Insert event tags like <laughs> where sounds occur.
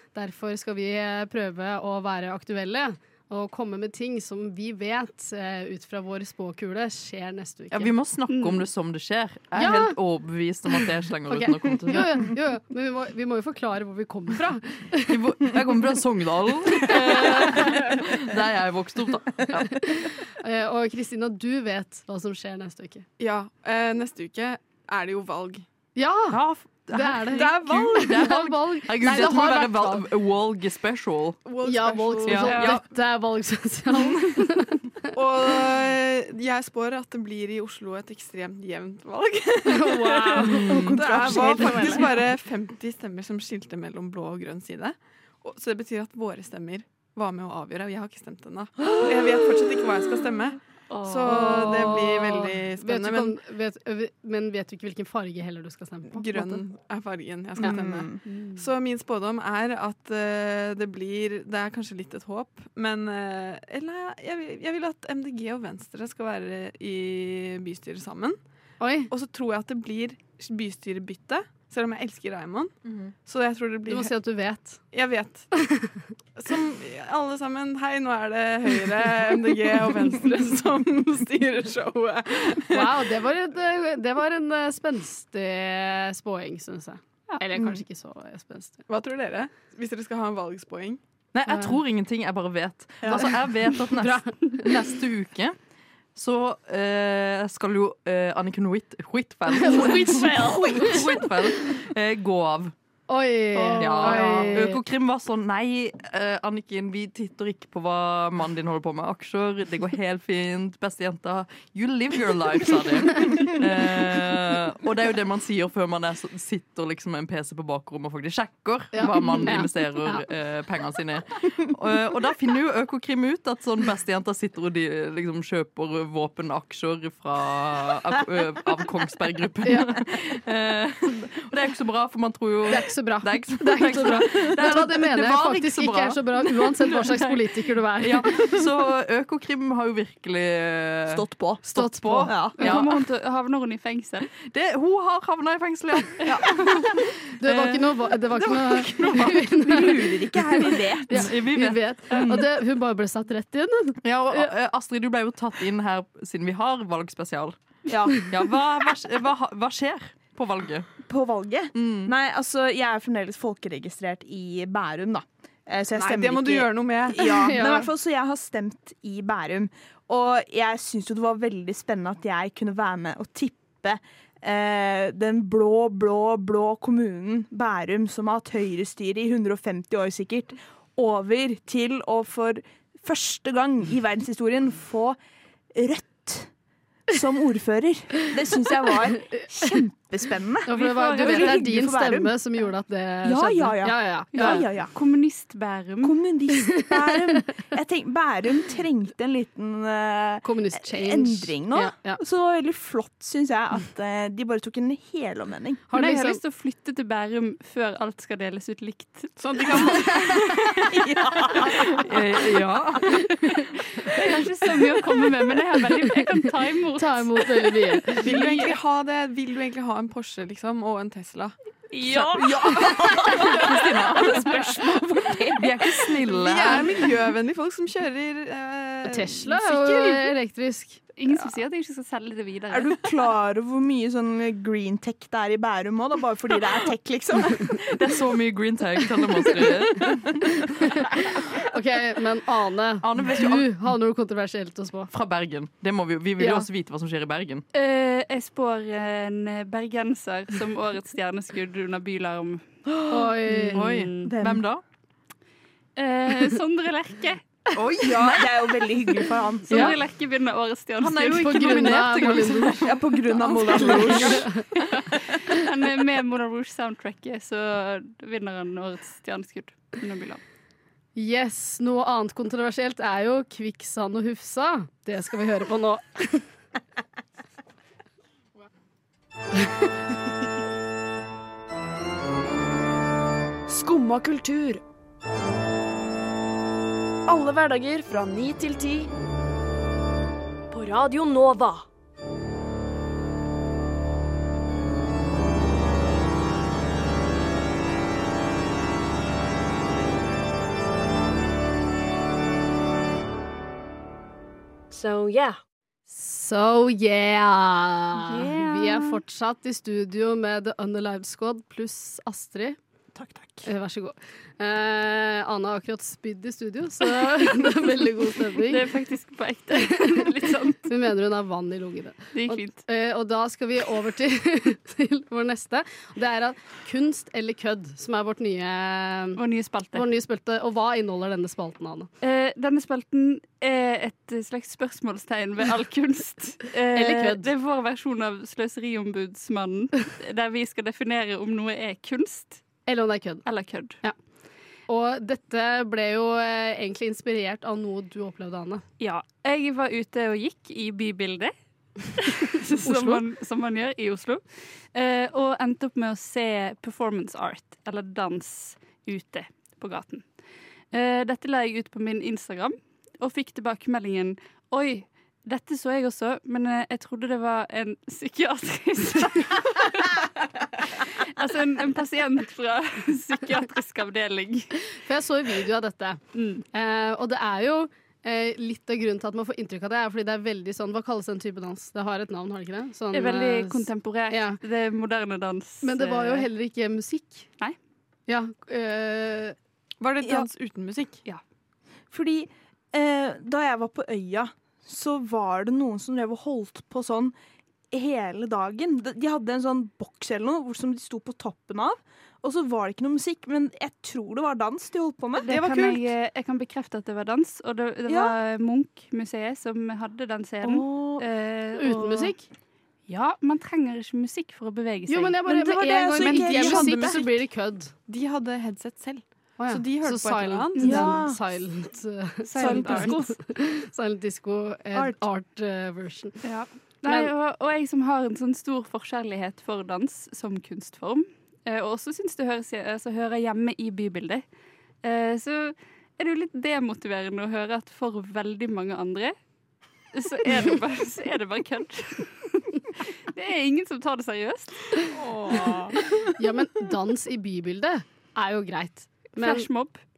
Derfor skal vi eh, prøve å være aktuelle og komme med ting som vi vet eh, ut fra vår spåkule skjer neste uke. Ja, Vi må snakke om det som det skjer. Jeg er Ja. helt overbevist om at det slenger Ok. ut når jeg kommer til Jo, det. jo, jo, jo, men vi må, vi må jo forklare hvor vi kommer fra. Jeg kommer fra Sogndalen. eh, <laughs> Der jeg vokste opp, da. Eh, og Kristina, du vet hva som skjer neste uke. Ja, eh, neste uke er det jo valg. Ja, Ja, f- det er det. Det er valg! Det er valg. valg. Herregud, Nei, det dette må har være vært valg. val- Walg special. World Ja, special. valgspesial. Ja. Dette er valgspesialen. Og eh, jeg spår at det blir i Oslo et ekstremt jevnt valg. <laughs> Wow. Det er- var faktisk bare 50 stemmer som skilte mellom blå og grønn side. Og, så det betyr at våre stemmer var med å avgjøre, og jeg har ikke stemt ennå. Og jeg vet fortsatt ikke hva jeg skal stemme. Så det blir veldig Vet du, spennende. Men ikke om- vet, ø, men vet du ikke hvilken farge heller du skal stemme på? grønn er fargen jeg skal stemme. Mm. Så min spådom er at eh, det blir Det er kanskje litt et håp, men eh, Eller jeg, vil- jeg vil at MDG og Venstre skal være i bystyret sammen. Oi, Og så tror jeg at det blir bystyrebytte, selv om jeg elsker Raymond. Så jeg tror det du blir må si at du <laughs> vet. Jeg vet. Som alle sammen Hei, nå er det Høyre, MDG og Venstre <laughs> som styrer showet. Wow, det var, et, det var en ø, spenstig spåing, syns jeg. Eller kanskje ikke så spenstig. Hva tror dere? Hvis dere skal ha en valgspoeng? Nei, jeg tror ingenting, jeg bare vet. Altså, jeg vet at neste, neste uke så eh, skal jo eh, Anniken Whit Huitfeldt Huitfeldt, eh, gå av. Oi! Ja, Oi. Økokrim var sånn Nei, eh, Anniken, vi titter ikke på hva mannen din holder på med. Aksjer, det går helt fint. Beste jenta. You live your life, sa <laughs> de. Eh, og det er jo det man sier før man er, så- sitter liksom med en PC på bakrommet og faktisk sjekker Ja. hva mannen Ja. investerer eh, pengene sine i. Og- og da finner jo Økokrim ut at sånn bestejenta sitter og de, liksom, kjøper våpenaksjer fra, av, av Kongsberg Gruppen. Eh, og det er ikke så bra, for man tror jo Det er ikke så bra. <laughs> det er ikke så, Det er ikke så bra. Vet du hva, det mener Det jeg var faktisk så ikke bra. er så bra, uansett hva slags politiker du er. <laughs> Ja, så Økokrim har jo virkelig eh, Stått på. Stått på. Ja. Ja. Kommer hun til, havner hun i fengsel? Det, hun har havna i fengsel, ja. Det var ikke noe va- Eh, Det var ikke noe <laughs> Vi lurer ikke her, vi vet. Ja, vi Vi vet. Og det, hun bare ble satt rett inn. Ja, og eh, Astrid, du ble jo tatt inn her siden vi har valgspesial. Ja. Ja, hva, hva, hva, hva skjer på valget? På valget? Mm. Nei, altså, jeg er fremdeles folkeregistrert i Bærum, da. Eh, Så jeg Nei, stemmer det må du ikke- gjøre noe med. Ja, Ja. men i hvert fall så jeg har stemt i Bærum. Og jeg syns jo det var veldig spennende at jeg kunne være med og tippe eh, den blå, blå, blå kommunen Bærum, som har hatt høyrestyre i 150 år sikkert, over til å for første gang i verdenshistorien få Rødt. som ordfører. Det syns jeg <laughs> var kjempespennende. Ja, for det var, du vet det er din stemme som gjorde at det Ja, skjedde? ja, ja. Ja, ja, ja. Kommunist-Bærum. <laughs> Kommunist-Bærum. Jeg tenk, Bærum trengte en liten eh, endring nå. Ja, ja. Så det var veldig flott, syns jeg, at eh, de bare tok en helomvending. Men jeg har liksom- lyst til å flytte til Bærum før alt skal deles ut likt. Sånn at de kan Eh, ja. Det er kanskje så mye å komme med, men jeg, har veldig, jeg kan ta imot. Ta imot veldig mye. <laughs> Vil du egentlig ha det? Vil du egentlig ha en Porsche liksom, og en Tesla? <laughs> Ja! ja. spørsmål for det. Vi er ikke snille. Vi er miljøvennlige folk som kjører eh, Tesla er jo sykkel. elektrisk. Ingen som sier at jeg ikke skal selge det videre. Er du klar over hvor mye sånn green tech det er i Bærum òg, bare fordi det er tech, liksom? <laughs> Det er så mye green tag til demonstrere. OK, men Ane, Ane vet jo du har noe kontroversielt å spå. Fra Bergen. Det må vi, jo- vi vil jo Ja. også vite hva som skjer i Bergen. Eh, jeg spår en bergenser som årets stjerneskudd under bylarm. Mm. Oi. Oi. Hvem da? Eh, Sondre Lerche. Oi, ja, det er jo veldig hyggelig for han. Sondre Lerche vinner årets stjerneskudd. Han er jo ikke nominert engang. liksom. Ja, på grunn <laughs> av Moulin Rouge. Han er med Moulin Rouge-soundtracket, så vinner han årets stjerneskudd under bylarm. Yes, Noe annet kontroversielt er jo Kvikksand og Hufsa. Det skal vi høre på nå. Skumma kultur. Alle hverdager fra ni til ti. På Radio Nova. So yeah. So yeah. Yeah. Vi er fortsatt i studio med The Unalive Squad pluss Astrid. Takk, takk. Vær så god. Eh, Anna har akkurat spydd i studio, så <laughs> det er veldig god stemning. Det er faktisk på ekte. <laughs> Litt sant. Hun mener hun har vann i lungene. Det gikk Og, fint. eh, og da skal vi over til, <laughs> til vår neste. Det er at kunst eller kødd, som er vårt nye, Vår nye spalte. vår nye spalte. Og hva inneholder denne spalten, Anne? Eh, denne spalten er et slags spørsmålstegn ved all <laughs> kunst. Eh, Eller kødd. Det er vår versjon av Sløseriombudsmannen, der vi skal definere om noe er kunst Eller om det er kødd. eller kødd. Og dette ble jo eh, egentlig inspirert av noe du opplevde, Anne. Ja. Jeg var ute og gikk i <laughs> bybildet, som, man, som man gjør i Oslo, eh, og endte opp med å se performance art, eller dans, ute på gaten. Eh, dette la jeg ut på min Instagram, og fikk tilbakemeldingen Oi, dette så jeg også, men eh, jeg trodde det var en psykiatrisk <laughs> Altså en, en pasient fra psykiatrisk avdeling. For jeg så en video av dette. Eh, og det er jo eh, litt av grunnen til at man får inntrykk av det, er fordi det er veldig sånn Hva kalles den type dans? Det har et navn, har det ikke det? Sånn, Det er veldig eh, kontemporært. ja. Det er moderne dans. Men det var jo eh, heller ikke musikk. Nei. Ja, eh, Var det dans uten musikk? Fordi eh, da jeg var på øya, så var det noen som drev og holdt på sånn hele dagen. De de hadde en sånn boks eller noe hvor- som de sto på toppen av. Og så var det ikke noe musikk, men jeg tror det var dans de holdt på med. Det kan Jeg, eh, jeg kan bekrefte at det var dans, og det, det Ja. var eh, Munch-museet som hadde den scenen. Åh, Eh, uten og- musikk? Ja, man trenger ikke musikk for å bevege seg. Jo, men jeg bare, Men det var med det en jeg gang så det ikke ikke er skjønte musikk, med. så blir det kødd. De hadde headset selv. Å ja. Så de hørte så på et eller silent, annet. den, Ja. Sånn silent, eh, Silent art. <laughs> silent disco eh, Art. art, eh, version. Ja. Nei, Men- og, og jeg som har en sånn stor forskjellighet for dans som kunstform, eh, og også syns det høres, altså, hører hjemme i bybildet, eh, så er det jo litt demotiverende å høre at for veldig mange andre så er det bare, så er det bare kødd. <laughs> Det er ingen som tar det seriøst. Åh. Ja, men dans i bybildet er jo greit. Men Flashmob.